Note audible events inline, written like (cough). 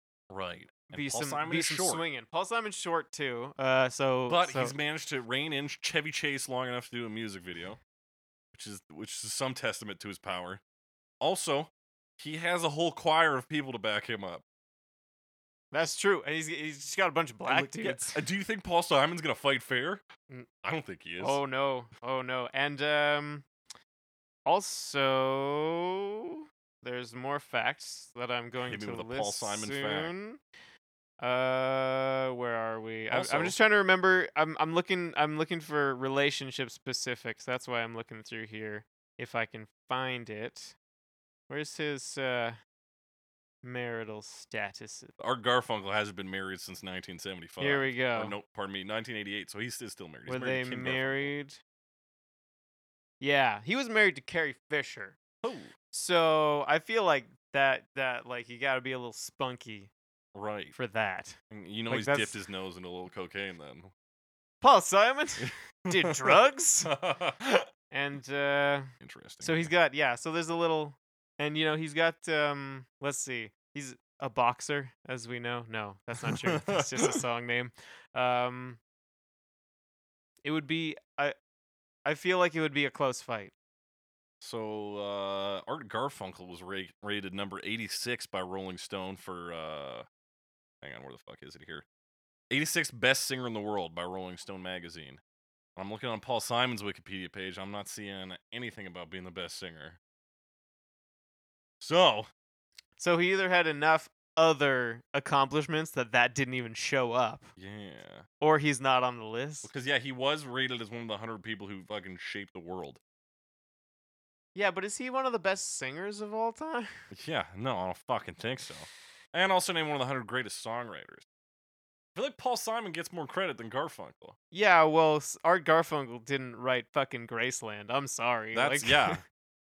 Right. And be Paul some Simon be is some short, swinging. Paul Simon's short too. Uh, so But so, he's managed to rein in Chevy Chase long enough to do a music video, which is which is some testament to his power. Also, he has a whole choir of people to back him up. that's true, and he's he's just got a bunch of And, black like, yeah, dudes. uh, do you think Paul Simon's gonna fight fair? N- I don't think he is. Mm. Oh no. Oh no. And um also there's more facts that I'm going Hit me to with a list Paul Simon fact. soon. Uh where are we? I'm, I'm Also- just trying to remember I'm I'm looking I'm looking for relationship specifics. That's why I'm looking through here if I can find it. Where's his uh marital status? Art Garfunkel hasn't been married since 1975. Here we go. Or no, pardon me, 1988. So he's is still married. He's Were married they to Kim Garfunkel. married? Yeah, he was married to Carrie Fisher. Oh, So I feel like that that like you got to be a little spunky right. for that. And You know Like, he's that's- dipped his nose into a little cocaine then. Paul Simon (laughs) (laughs) did drugs, and uh, Interesting. so he's got yeah. So there's a little, and you know he's got um. Let's see, he's a boxer, as we know. No, that's not (laughs) true. That's just a song name. Um, it would be I, I feel like it would be a close fight. So uh, Art Garfunkel was ra- rated number 86 by Rolling Stone for. Uh, hang on, where the fuck is it here? 86 best singer in the world by Rolling Stone magazine. I'm looking on Paul Simon's Wikipedia page. I'm not seeing anything about being the best singer. So So he either had enough other accomplishments that that didn't even show up. yeah, or he's not on the list. because yeah, he was rated as one of the hundred people who fucking shaped the world. Yeah, but is he one of the best singers of all time? (laughs) Yeah, no, I don't fucking think so. And also named one of the hundred greatest songwriters. I feel like Paul Simon gets more credit than Garfunkel. Yeah, well, s- Art Garfunkel didn't write fucking Graceland. I'm sorry. That's like- yeah.